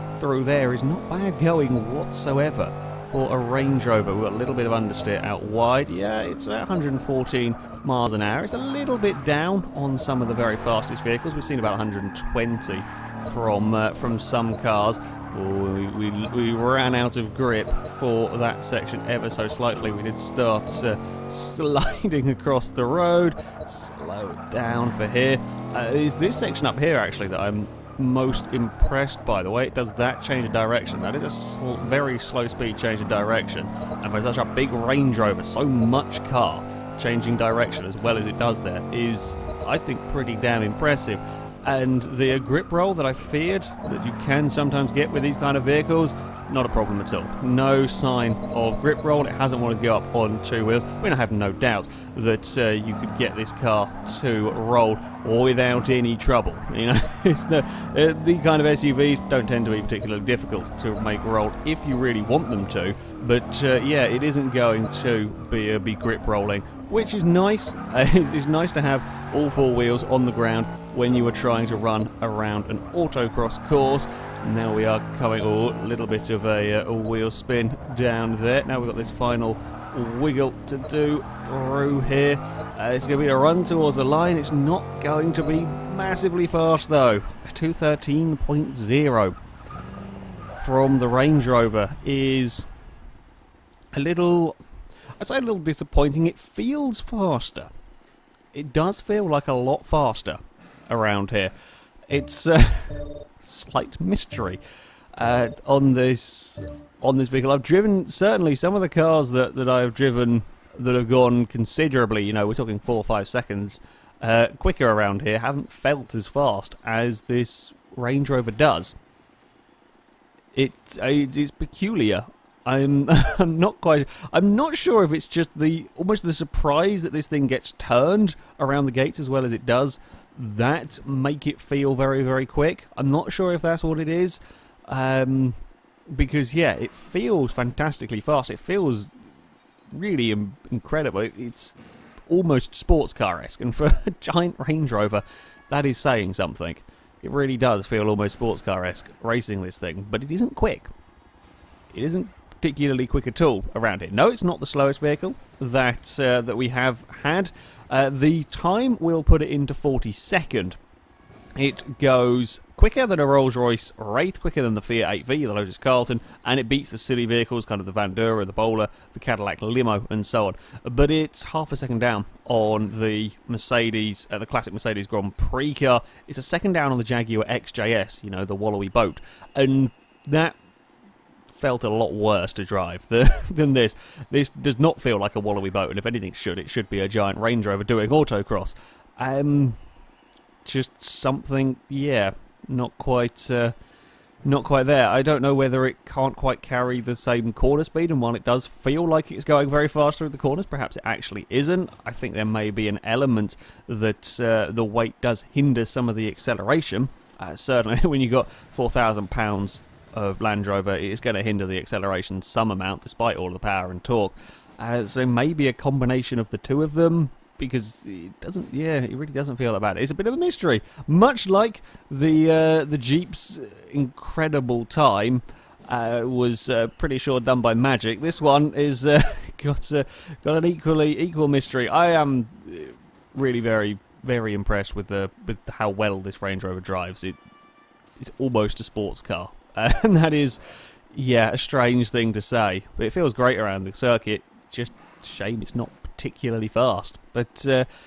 through there is not bad going whatsoever for a Range Rover. We've got a little bit of understeer out wide. Yeah, it's about 114 miles an hour. It's a little bit down on some of the very fastest vehicles. We've seen about 120 from uh, from some cars. We, we, we, ran out of grip for that section ever so slightly. We did start uh, sliding across the road. Slow down for here. Uh, is this section up here actually that I'm most impressed by the way it does that change of direction. That is a sl very slow speed change of direction. And for such a big Range Rover, so much car changing direction as well as it does there is, I think, pretty damn impressive. And the grip roll that I feared that you can sometimes get with these kind of vehicles, not a problem at all. No sign of grip roll. It hasn't wanted to go up on two wheels. I mean, I have no doubt that uh, you could get this car to roll without any trouble. You know, it's the uh, the kind of SUVs don't tend to be particularly difficult to make roll if you really want them to. But uh, yeah, it isn't going to be uh, be grip rolling which is nice. It's, it's, nice to have all four wheels on the ground when you were trying to run around an autocross course. Now we are coming, a little bit of a, uh, a wheel spin down there. Now we've got this final wiggle to do through here. Uh, it's going to be a run towards the line. It's not going to be massively fast though. 213.0 from the Range Rover is a little I'd say a little disappointing. It feels faster. It does feel like a lot faster around here. It's a slight mystery uh, on this on this vehicle. I've driven certainly some of the cars that that I've driven that have gone considerably. You know, we're talking four or five seconds uh, quicker around here. Haven't felt as fast as this Range Rover does. It, it's peculiar. I'm I'm not quite I'm not sure if it's just the almost the surprise that this thing gets turned around the gates as well as it does that make it feel very very quick. I'm not sure if that's what it is. Um, because yeah, it feels fantastically fast. It feels really incredible. It's almost sports car esque, and for a giant Range Rover, that is saying something. It really does feel almost sports car esque racing this thing, but it isn't quick. It isn't particularly quick at all around here. No, it's not the slowest vehicle that uh, that we have had. Uh, the time we'll put it into 42nd. It goes quicker than a Rolls-Royce Wraith, quicker than the Fiat 8V, the Lotus Carlton, and it beats the silly vehicles, kind of the Vandura, the Bowler, the Cadillac Limo, and so on. But it's half a second down on the Mercedes, uh, the classic Mercedes Grand Prix car. It's a second down on the Jaguar XJS, you know, the wallowy boat. And that felt a lot worse to drive than, than this. This does not feel like a Wallaby boat, and if anything should, it should be a giant Range Rover doing autocross. Um, just something, yeah, not quite, uh, not quite there. I don't know whether it can't quite carry the same corner speed, and while it does feel like it's going very fast through the corners, perhaps it actually isn't. I think there may be an element that uh, the weight does hinder some of the acceleration. Uh, certainly, when you've got 4,000 pounds of Land Rover, is going to hinder the acceleration some amount, despite all the power and torque. Uh, so maybe a combination of the two of them because it doesn't. Yeah, it really doesn't feel that bad. It's a bit of a mystery, much like the uh, the Jeep's incredible time. Uh, was uh, pretty sure done by magic. This one is uh, got uh, got an equally equal mystery. I am really very very impressed with the with how well this Range Rover drives. It it's almost a sports car, and that is yeah a strange thing to say, but it feels great around the circuit. Just shame it's not particularly fast. But uh,